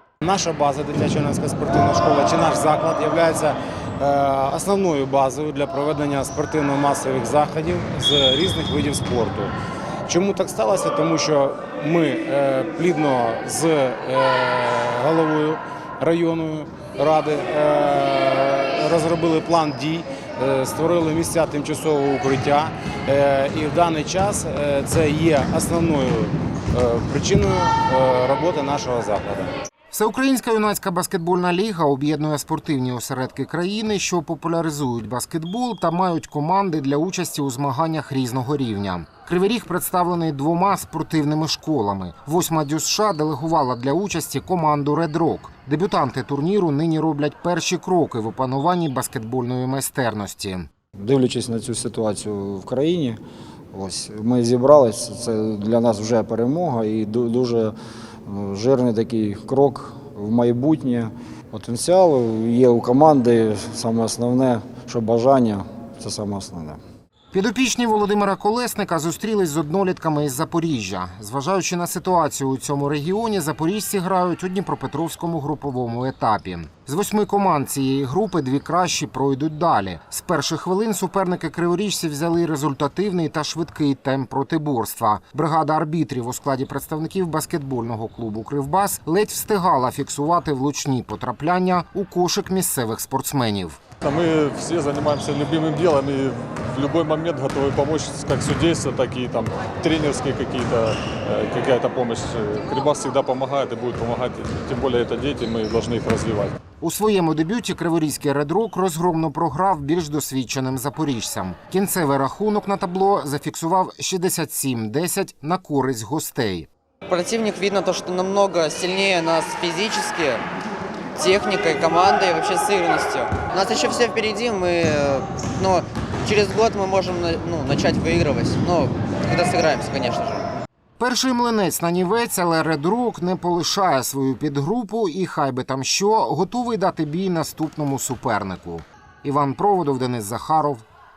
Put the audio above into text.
Наша база дитячо-юнацька спортивна школа чи наш заклад є основною базою для проведення спортивно-масових заходів з різних видів спорту. Чому так сталося? Тому що ми е, плідно з е, головою районної ради е, розробили план дій, створили місця тимчасового укриття. І в даний час це є основною причиною роботи нашого закладу. Всеукраїнська юнацька баскетбольна ліга об'єднує спортивні осередки країни, що популяризують баскетбол та мають команди для участі у змаганнях різного рівня. Кривий Ріг представлений двома спортивними школами. Восьма ДЮСШ делегувала для участі команду Rock. Дебютанти турніру нині роблять перші кроки в опануванні баскетбольної майстерності. Дивлячись на цю ситуацію в країні, ось ми зібралися. Це для нас вже перемога і ду- дуже жирний такий крок в майбутнє. Потенціал є у команди. Саме основне, що бажання це саме основне. Підопічні Володимира Колесника зустрілись з однолітками із Запоріжжя. Зважаючи на ситуацію у цьому регіоні, запоріжці грають у Дніпропетровському груповому етапі. З восьми команд цієї групи дві кращі пройдуть далі. З перших хвилин суперники криворіжців взяли результативний та швидкий темп протиборства. Бригада арбітрів у складі представників баскетбольного клубу Кривбас ледь встигала фіксувати влучні потрапляння у кошик місцевих спортсменів. А Мы все занимаемся любимым делом и в любой момент готовы помочь как судейство, так и там тренерские какие-то, э, какая-то помощь. Крибас всегда помогает и будет помогать, тем более это дети, мы должны их развивать. У своєму дебюті Криворізький редрук розгромно програв більш досвідченим запоріжцям. Кінцевий рахунок на табло зафіксував 67-10 на користь гостей. Противник видно, то, що намного сильніше нас фізично, техникой, командой, вообще сыгранностью. У нас ще все впереди, Ми э, ну, через год ми можемо ну, начать выигрывать. Ну, когда сыграемся, звісно ж. Перший млинець на нівець, але редрук не полишає свою підгрупу і хай би там що готовий дати бій наступному супернику. Іван Проводов, Денис Захаров.